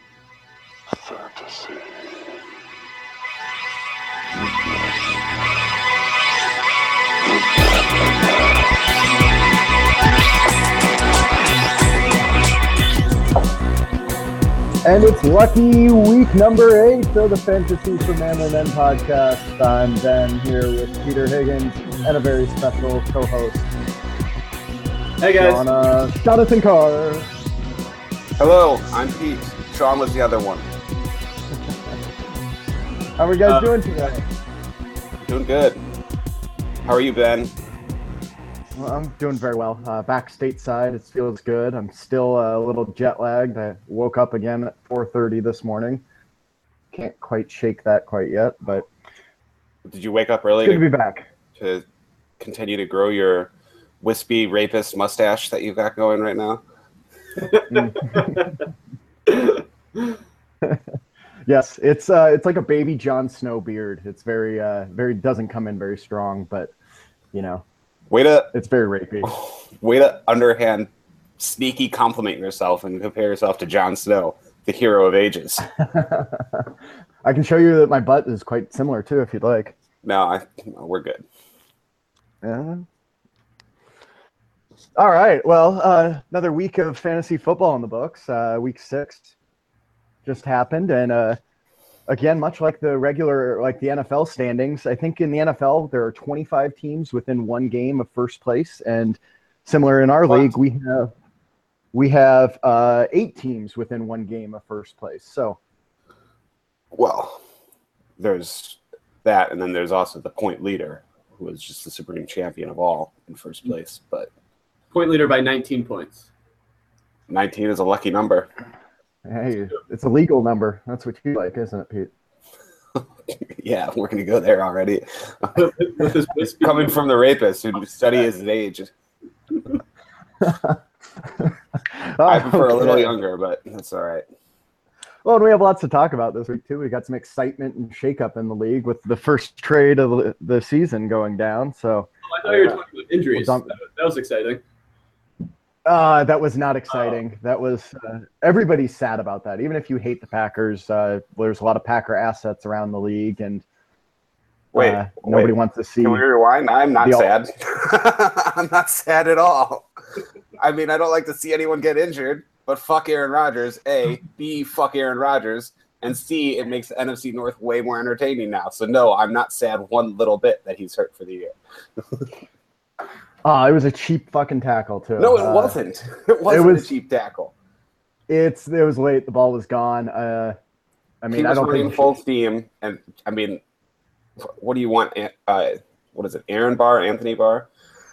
Fantasy. And it's lucky week number eight of the Fantasy for Man and Men podcast. I'm Ben here with Peter Higgins and a very special co-host, Hey guys, Donna, Jonathan Carr. Hello, I'm Pete. Sean was the other one. How are you guys Uh, doing today? Doing good. How are you, Ben? Well, I'm doing very well. Uh, back stateside, it feels good. I'm still uh, a little jet lagged. I woke up again at 4:30 this morning. Can't quite shake that quite yet, but Did you wake up early good to to, be back. to continue to grow your wispy rapist mustache that you've got going right now? Yes, it's uh, it's like a baby Jon Snow beard. It's very uh, very doesn't come in very strong, but you know Way to it's very rapey. way to underhand sneaky compliment yourself and compare yourself to Jon Snow, the hero of ages. I can show you that my butt is quite similar too, if you'd like. No, I, no, we're good. Yeah. All right. Well, uh, another week of fantasy football in the books. Uh, week six just happened, and uh, again, much like the regular, like the NFL standings, I think in the NFL there are 25 teams within one game of first place, and similar in our What? league, we have we have uh, eight teams within one game of first place. So Well, there's that, and then there's also the point leader, who is just the supreme champion of all in first place. But point leader by 19 points. 19 is a lucky number. hey, it's a legal number. That's what you like, isn't it, Pete? yeah, we're going to go there already. With Coming from the rapist who study his age. I prefer a little younger, but that's all right. Well, and we have lots to talk about this week too. We got some excitement and shakeup in the league with the first trade of the- the season going down. So Oh, I thought you were talking about injuries. Well, That, done. that was exciting. Uh, that was not exciting. That was uh, everybody's sad about that. Even if you hate the Packers, uh, there's a lot of Packer assets around the league, and Wait, uh, nobody wait. wants to see. Can we rewind? I'm not sad. I'm not sad at all. I mean, I don't like to see anyone get injured, but fuck Aaron Rodgers. A, B, fuck Aaron Rodgers, and C, it makes the NFC North way more entertaining now. So no, I'm not sad one little bit that he's hurt for the year. Uh, it was a cheap fucking tackle too. No, it Uh, wasn't. It wasn't was- a cheap tackle. It's it was late. The ball was gone. Uh, I mean, he I don't think full steam, and I mean, what do you want? Uh, what is it? Aaron Barr, Anthony Barr.